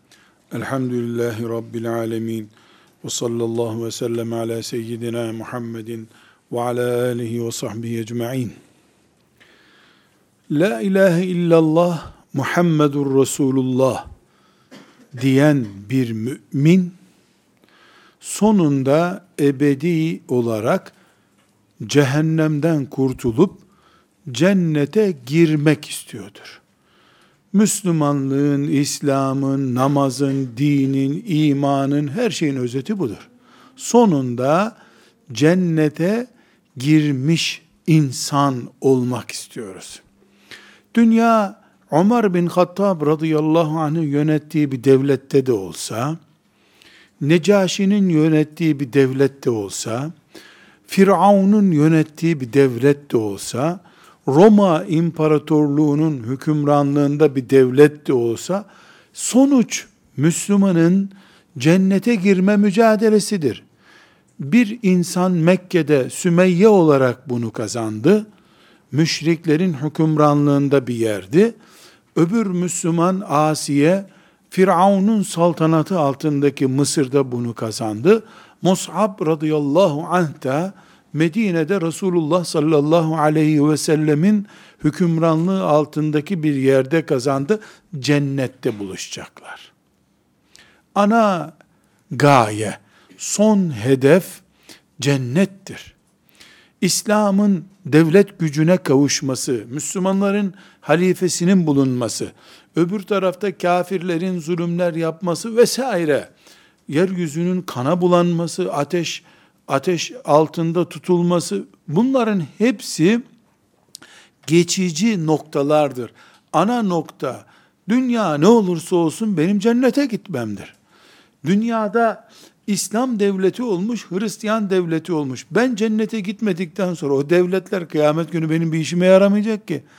Elhamdülillahi Rabbil alemin. Ve sallallahu ve sellem ala seyyidina Muhammedin ve ala alihi ve sahbihi ecma'in. La ilahe illallah Muhammedur Resulullah diyen bir mümin sonunda ebedi olarak cehennemden kurtulup cennete girmek istiyordur. Müslümanlığın, İslam'ın, namazın, dinin, imanın her şeyin özeti budur. Sonunda cennete girmiş insan olmak istiyoruz. Dünya Ömer bin Hattab radıyallahu anh'ın yönettiği bir devlette de olsa, Necaşi'nin yönettiği bir devlette olsa, Firavun'un yönettiği bir devlet de olsa, Roma İmparatorluğu'nun hükümranlığında bir devlet de olsa, sonuç Müslümanın cennete girme mücadelesidir. Bir insan Mekke'de Sümeyye olarak bunu kazandı. Müşriklerin hükümranlığında bir yerdi. Öbür Müslüman Asiye, Firavun'un saltanatı altındaki Mısır'da bunu kazandı. Mus'ab radıyallahu anh da Medine'de Resulullah sallallahu aleyhi ve sellemin hükümranlığı altındaki bir yerde kazandı. Cennette buluşacaklar. Ana gaye, son hedef cennettir. İslam'ın devlet gücüne kavuşması, Müslümanların halifesinin bulunması, öbür tarafta kafirlerin zulümler yapması vesaire, yeryüzünün kana bulanması, ateş ateş altında tutulması bunların hepsi geçici noktalardır. Ana nokta dünya ne olursa olsun benim cennete gitmemdir. Dünyada İslam devleti olmuş, Hristiyan devleti olmuş. Ben cennete gitmedikten sonra o devletler kıyamet günü benim bir işime yaramayacak ki.